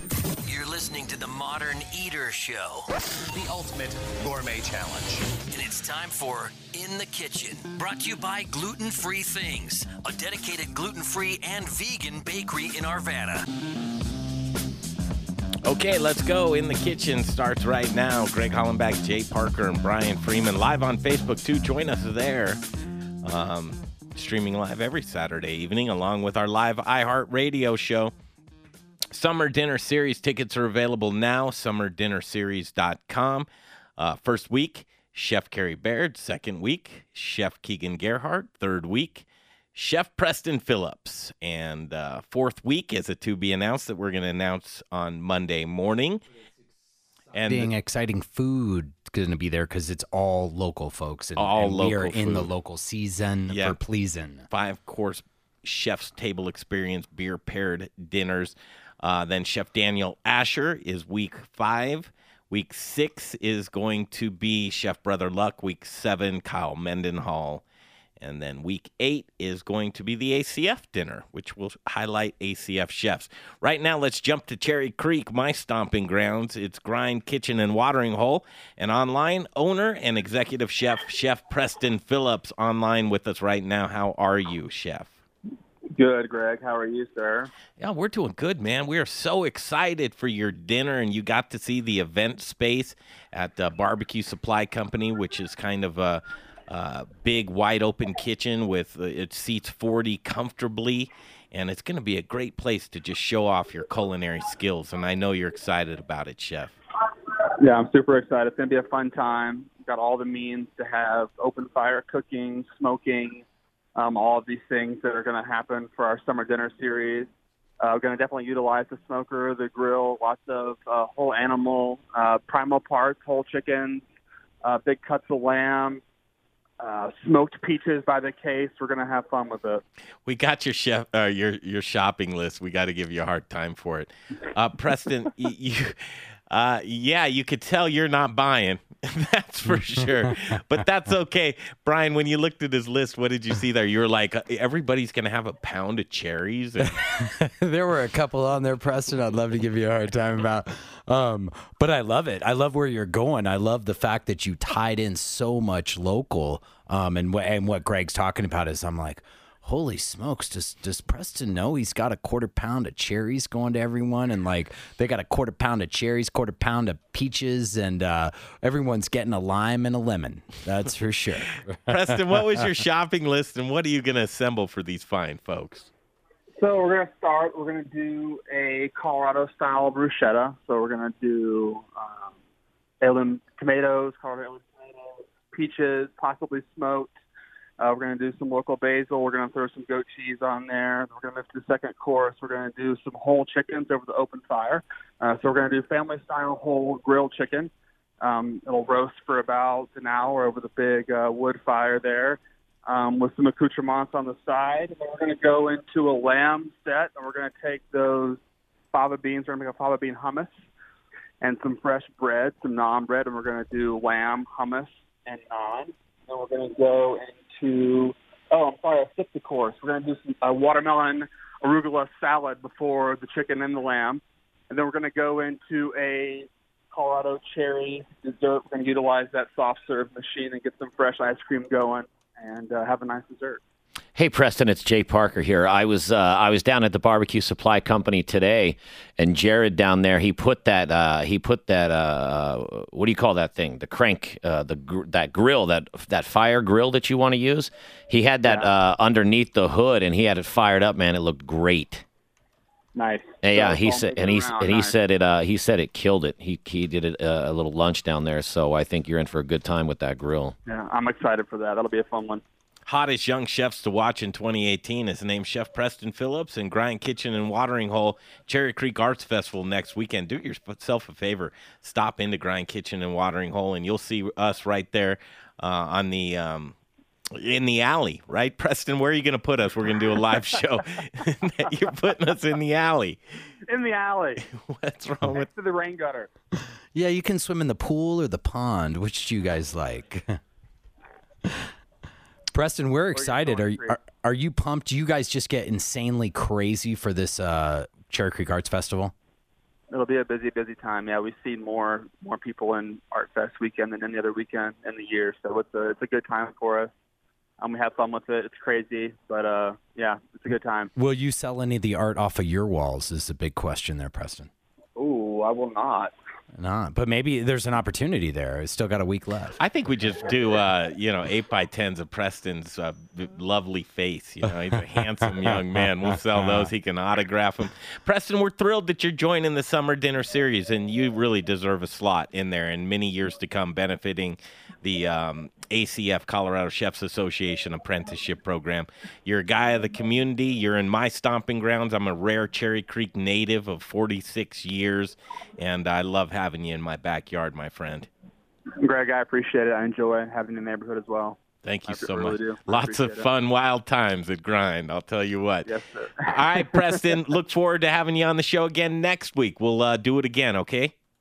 You're listening to the Modern Eater Show, The ultimate gourmet challenge. and it's time for In the Kitchen, brought to you by Gluten Free Things, a dedicated gluten free and vegan bakery in Arvada. Okay, let's go. In the kitchen starts right now. Greg Hollenbach, Jay Parker, and Brian Freeman live on Facebook too. Join us there. Um, streaming live every Saturday evening, along with our live iHeartRadio show. Summer Dinner Series tickets are available now. SummerDinnerSeries.com. Uh, first week, Chef Carrie Baird. Second week, Chef Keegan Gerhard. Third week, Chef Preston Phillips. And uh, fourth week is a to be announced that we're going to announce on Monday morning. And Being exciting food going to be there because it's all local folks. And, All and we are local in the local season Yeah. for pleasing. five course chef's table experience beer paired dinners. Uh, then Chef Daniel Asher is week five. Week six is going to be Chef Brother Luck. Week seven, Kyle Mendenhall. And then week eight is going to be the ACF dinner, which will highlight ACF chefs. Right now, let's jump to Cherry Creek, my stomping grounds. It's Grind Kitchen and Watering Hole. And online, owner and executive chef, Chef Preston Phillips, online with us right now. How are you, Chef? Good, Greg. How are you, sir? Yeah, we're doing good, man. We are so excited for your dinner, and you got to see the event space at uh, Barbecue Supply Company, which is kind of a, a big, wide open kitchen with uh, it seats 40 comfortably, and it's going to be a great place to just show off your culinary skills. And I know you're excited about it, Chef. Yeah, I'm super excited. It's going to be a fun time. Got all the means to have open fire cooking, smoking, um, all of these things that are going to happen for our summer dinner series. Uh, we're going to definitely utilize the smoker, the grill, lots of uh, whole animal, uh, primal parts, whole chickens, uh, big cuts of lamb, uh, smoked peaches by the case. We're going to have fun with it. We got your chef, uh, your your shopping list. We got to give you a hard time for it, uh, Preston. you, uh, yeah, you could tell you're not buying. that's for sure. but that's okay, Brian. When you looked at his list, what did you see there? You were like, uh, everybody's gonna have a pound of cherries. And there were a couple on there, Preston. I'd love to give you a hard time about. Um, but I love it. I love where you're going. I love the fact that you tied in so much local. Um, and and what Greg's talking about is I'm like, holy smokes, does does Preston know he's got a quarter pound of cherries going to everyone? And like they got a quarter pound of cherries, quarter pound of peaches, and uh, everyone's getting a lime and a lemon. That's for sure. Preston, what was your shopping list, and what are you gonna assemble for these fine folks? So we're gonna start. We're gonna do a Colorado style bruschetta. So we're gonna do um, heirloom tomatoes, Colorado heirloom tomatoes, peaches, possibly smoked. Uh, we're gonna do some local basil. We're gonna throw some goat cheese on there. We're gonna move to the second course. We're gonna do some whole chickens over the open fire. Uh, so we're gonna do family style whole grilled chicken. Um, it'll roast for about an hour over the big uh, wood fire there um, with some accoutrements on the side. And we're going to go into a lamb set, and we're going to take those fava beans. We're going to make a fava bean hummus and some fresh bread, some naan bread, and we're going to do lamb hummus and naan. Then we're going to go into oh, I'm sorry, I skipped the course. We're going to do some uh, watermelon arugula salad before the chicken and the lamb, and then we're going to go into a Colorado cherry dessert. We're going to utilize that soft serve machine and get some fresh ice cream going and uh, have a nice dessert. Hey Preston, it's Jay Parker here. I was uh, I was down at the barbecue supply company today, and Jared down there he put that uh, he put that uh, what do you call that thing? The crank, uh, the gr- that grill that that fire grill that you want to use. He had that uh, underneath the hood, and he had it fired up. Man, it looked great. Nice. And yeah, So he said, and it he around. and he Nice. said it. Uh, he said it killed it. He he did it, uh, a little lunch down there, so I think you're in for a good time with that grill. Yeah, I'm excited for that. That'll be a fun one. Hottest young chefs to watch in 2018. is named Chef Preston Phillips and Grind Kitchen and Watering Hole Cherry Creek Arts Festival next weekend. Do yourself a favor, stop into Grind Kitchen and Watering Hole, and you'll see us right there uh, on the. Um, in the alley, right, Preston? Where are you going to put us? We're going to do a live show. You're putting us in the alley. In the alley. What's wrong with to the rain gutter. Yeah, you can swim in the pool or the pond. Which do you guys like? Preston, we're excited. Are, you- are are you pumped? Do you guys just get insanely crazy for this uh, Cherry Creek Arts Festival? It'll be a busy, busy time. Yeah, we've seen more more people in Art Fest weekend than any other weekend in the year, so it's a it's a good time for us. Um, we have fun with it. It's crazy, but uh, yeah, it's a good time. Will you sell any of the art off of your walls? Is a big question there, Preston. Ooh, I will not. Not, but maybe there's an opportunity there. It's still got a week left. I think we just do, uh, you know, eight by tens of Preston's uh, lovely face. You know, he's a handsome young man. We'll sell those. He can autograph them. Preston, we're thrilled that you're joining the summer dinner series, and you really deserve a slot in there in many years to come, benefiting the um, ACF Colorado Chefs Association apprenticeship program. You're a guy of the community. You're in my stomping grounds. I'm a rare Cherry Creek native of 46 years, and I love having you in my backyard, my friend. Greg, I appreciate it. I enjoy having the neighborhood as well. Thank you I so really much. do. Lots of appreciate it. fun, wild times at Grind. I'll tell you what. Yes, sir. All right, Preston. Look forward to having you on the show again next week. We'll uh, do it again, okay?